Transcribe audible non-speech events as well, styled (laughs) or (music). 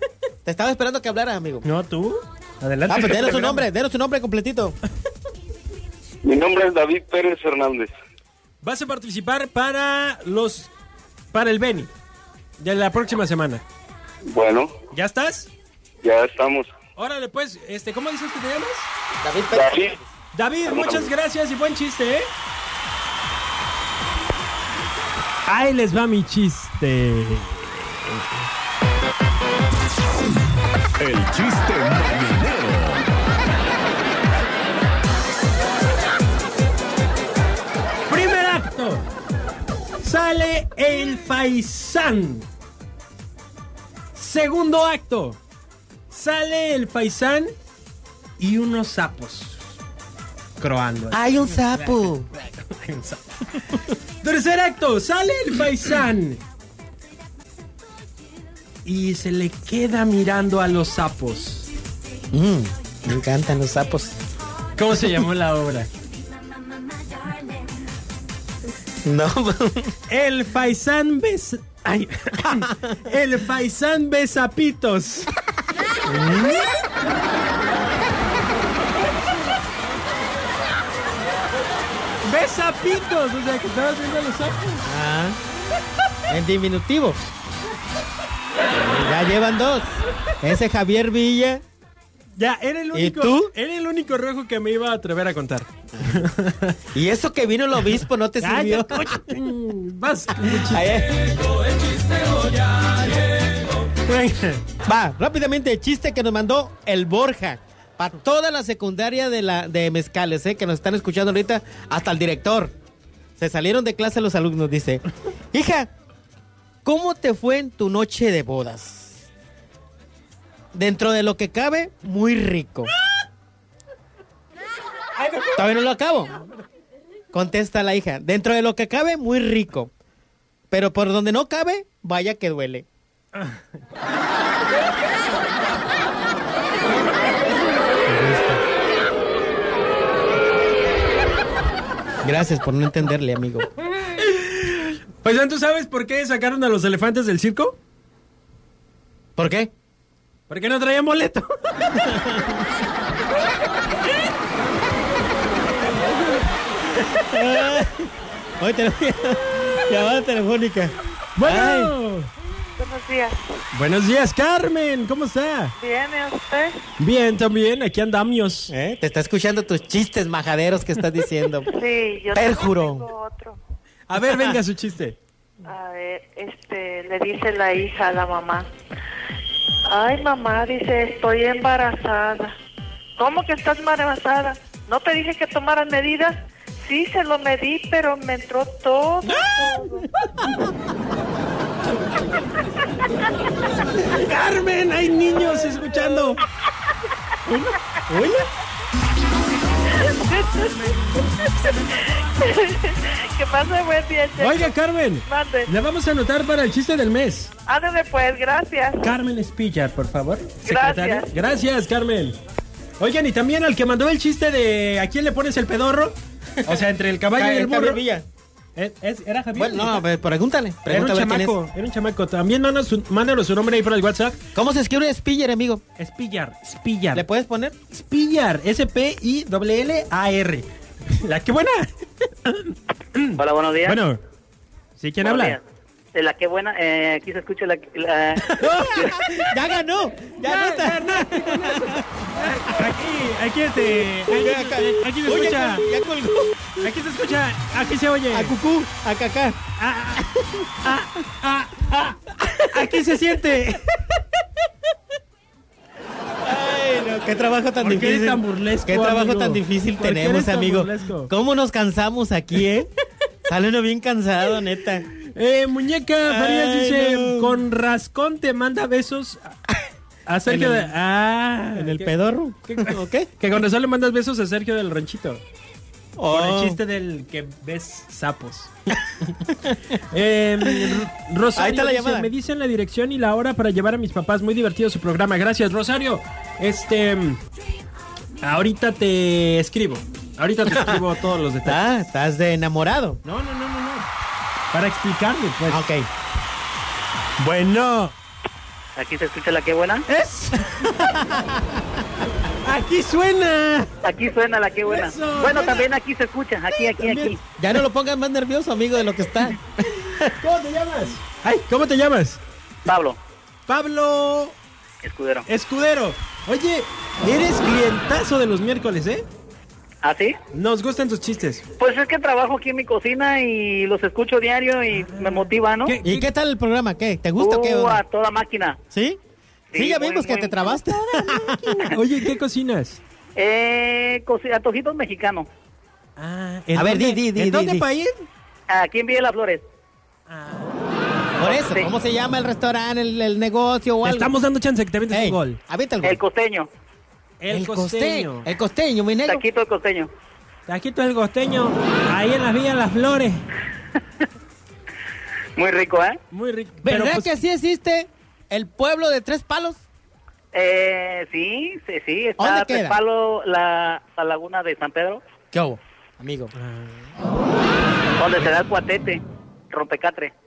Te estaba esperando que hablaras, amigo. No, tú. Adelante. Ah, pues denos su nombre, denos su nombre completito. mi nombre es David Pérez Hernández Vas a participar para los. para el Beni. De la próxima semana. bueno ¿Ya estás? ya estamos Órale, pues, este, ¿cómo dices que te llamas? David Pérez. David David, muchas gracias y buen chiste, ¿eh? Ahí les va mi chiste. El chiste mañanero. Primer acto. Sale el faisán. Segundo acto. Sale el faisán y unos sapos. croando. Hay un sapo. (laughs) Tercer acto, sale el paisán. Y se le queda mirando a los sapos. Mm, me encantan los sapos. ¿Cómo se llamó la obra? No. (laughs) pues, El faisán bes... Ay. (laughs) El faisán besapitos. ¿Eh? Besapitos, o sea que estabas viendo a los sapos. Ah, en diminutivo. Ya llevan dos. Ese Javier Villa. Ya, era el ¿Y único. tú? Era el único rojo que me iba a atrever a contar. Y eso que vino el obispo no te (laughs) sirvió. Cállate, oye, mm, Vas. muchito. Ahí- Venga. Va, rápidamente el chiste que nos mandó el Borja. Para toda la secundaria de, la, de Mezcales, ¿eh? que nos están escuchando ahorita, hasta el director. Se salieron de clase los alumnos, dice. Hija, ¿cómo te fue en tu noche de bodas? Dentro de lo que cabe, muy rico. Todavía no lo acabo. Contesta la hija. Dentro de lo que cabe, muy rico. Pero por donde no cabe, vaya que duele. Gracias por no entenderle, amigo. Pues ¿tú sabes por qué sacaron a los elefantes del circo? ¿Por qué? Porque no traían boleto. Hoy (laughs) tenemos llamada telefónica. Bueno. Buenos días. Buenos días, Carmen. ¿Cómo está? ¿Viene usted? Bien, también. Aquí andamos. ¿Eh? Te está escuchando tus chistes majaderos que estás diciendo. Sí, yo Perjuro. tengo otro. A ver, venga su chiste. A ver, este, le dice la hija a la mamá. Ay, mamá, dice, estoy embarazada. ¿Cómo que estás embarazada? ¿No te dije que tomaras medidas? Sí, se lo medí, pero me entró todo. todo. Carmen, hay niños escuchando. que pase buen día, che. Oiga, Carmen. Mande. La vamos a anotar para el chiste del mes. Ándale pues, gracias. Carmen Espilla, por favor. Secretaria. Gracias. Gracias, Carmen. Oigan, y también al que mandó el chiste de ¿a quién le pones el pedorro? O sea, entre el (laughs) caballo y el burro. Eh, es- ¿Era Javier? Bueno, no, a ver, pregúntale. Era un Pregúntale quién es. chamaco, era un chamaco. También mándanos su, mándanos su nombre ahí por el WhatsApp. ¿Cómo se escribe Spiller, amigo? Spillar, Spillar. ¿Le puedes poner? Spillar, S-P-I-L-L-A-R. La que buena. Hola, buenos días. Bueno, ¿sí quién Buenos habla? días. De la que buena, eh, aquí se escucha la... (laughs) la- ¡Ya ganó! ¡Ya Ya, nota! ya, Aquí, aquí este. Aquí, aquí se Oye, escucha. Ya colgó. Aquí se escucha. Aquí se oye. A cucú, a cacá. Ah, ah, ah, ah, ah. Aquí se siente. Ay, no, qué trabajo tan ¿Por qué difícil. eres tan burlesco, Qué trabajo amigo? tan difícil ¿Por qué eres tenemos, tan amigo. burlesco? ¿Cómo nos cansamos aquí, eh? Sale uno bien cansado, (laughs) neta. Eh, muñeca Farías Ay, dice: no. Con rascón te manda besos. A a Sergio En de. el- Ah, En el que- pedorro. ¿Qué? ¿O qué? Que con razón le mandas besos a Sergio del Ranchito. Por Oh. el chiste del que ves sapos. (laughs) Em, Ro- Rosario Ahí está la dice, llamada. me dicen la dirección y la hora para llevar a mis papás. Muy divertido su programa. Gracias, Rosario. Este, em, ahorita te escribo. Ahorita te (laughs) escribo todos los detalles. Ah, estás de enamorado. No, no, no, no, no. Para explicarle, pues. Ah, Ok. Bueno, aquí se escucha la que buena. es. (laughs) Aquí suena. Aquí suena la que buena. Eso, bueno, buena. también aquí se escucha, aquí, aquí, aquí. Ya no lo pongas más nervioso, amigo, de lo que está. ¿Cómo te llamas? Ay, ¿cómo te llamas? Pablo, Pablo escudero. Escudero, oye, eres clientazo de los miércoles, ¿eh? ¿Ah, sí? Nos gustan tus chistes. Pues es que trabajo aquí en mi cocina y los escucho diario y me motiva, ¿no? ¿Qué? ¿Y Ah. qué tal el programa? ¿Qué? ¿Te gusta o qué? Uh, a onda? toda máquina. ¿Sí? Sí, Sí, ya muy, vimos que muy- te (laughs) trabaste. Oye, ¿qué cocinas? Eh, co- antojitos mexicanos. Ah, A ver, di, di, di, ¿En di, dónde di. país? Aquí en Villa de las Flores. Por eso, Sí. ¿cómo se llama el restaurante, el, el negocio o Te algo? estamos dando chance que te metes Ey, un gol. avienta el gol. El costeño. El costeño. El costeño, mi negro. Taquito el costeño. Taquito el costeño, ahí en las vías Las Flores. Muy rico, ¿eh? Muy rico. Pero, ¿Verdad pues, que sí existe el pueblo de tres palos? Eh, sí, sí, sí. ¿Dónde Está queda? Tres Palo, la, la laguna de San Pedro, ¿Qué hubo, amigo? Ah. donde se da el cuatete, rompecatre.